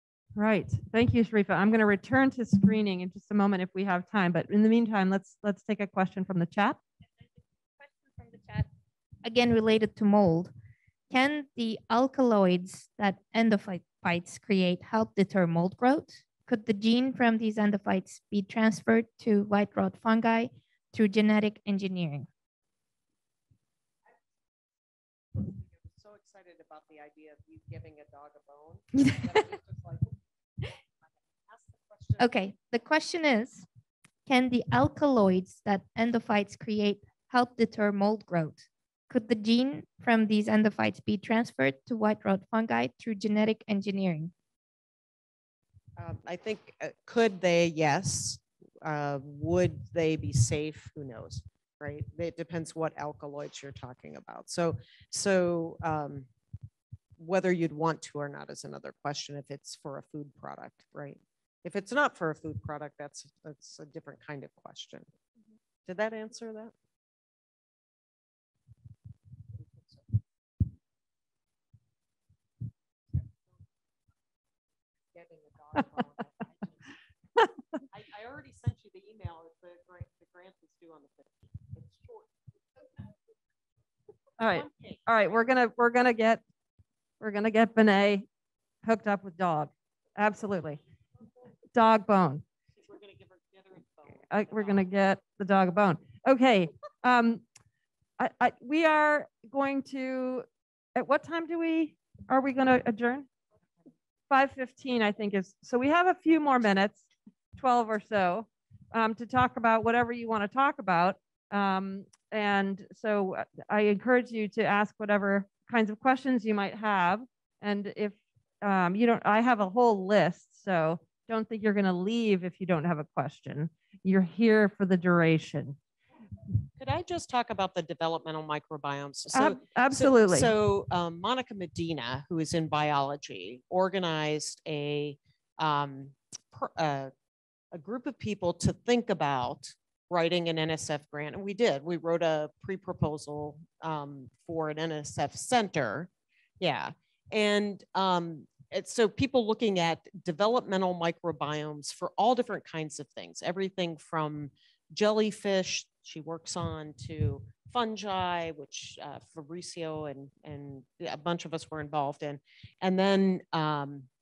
Right. Thank you, Sharifa. I'm going to return to screening in just a moment if we have time. But in the meantime, let's let's take a question from the chat. Question from the chat, again related to mold. Can the alkaloids that endophytes create help deter mold growth? Could the gene from these endophytes be transferred to white rot fungi through genetic engineering? So excited about the idea of you giving a dog a bone. that I was just like, ask the question. Okay, the question is, can the alkaloids that endophytes create help deter mold growth? Could the gene from these endophytes be transferred to white rot fungi through genetic engineering? Um, I think, uh, could they? Yes. Uh, would they be safe? Who knows, right? It depends what alkaloids you're talking about. So, so um, whether you'd want to or not is another question. If it's for a food product, right? If it's not for a food product, that's that's a different kind of question. Did that answer that? Getting a dog bone, I- I just- I, I already sent you the email. The grant, the grant is due on the fifteenth. It's short. All right. All right. We're gonna we're gonna get we're gonna get Benet hooked up with dog. Absolutely. Dog bone. We're gonna give her, get her bone. uh, we're gonna get the dog a bone. Okay, um, I, I, we are going to, at what time do we, are we gonna adjourn? Five fifteen, I think is, so we have a few more minutes, twelve or so, um, to talk about whatever you want to talk about. Um, and so uh, I encourage you to ask whatever kinds of questions you might have. And if, um, you don't, I have a whole list, so don't think you're going to leave if you don't have a question. You're here for the duration. Could I just talk about the developmental microbiomes? So, Ab- absolutely. So, um, Monica Medina, who is in biology, organized a um, pr- uh, a group of people to think about writing an NSF grant, and we did. We wrote a pre-proposal um, for an NSF center. Yeah, and um, so people looking at developmental microbiomes for all different kinds of things, everything from jellyfish she works on to fungi, which uh, Fabricio and and a bunch of us were involved in, and then um,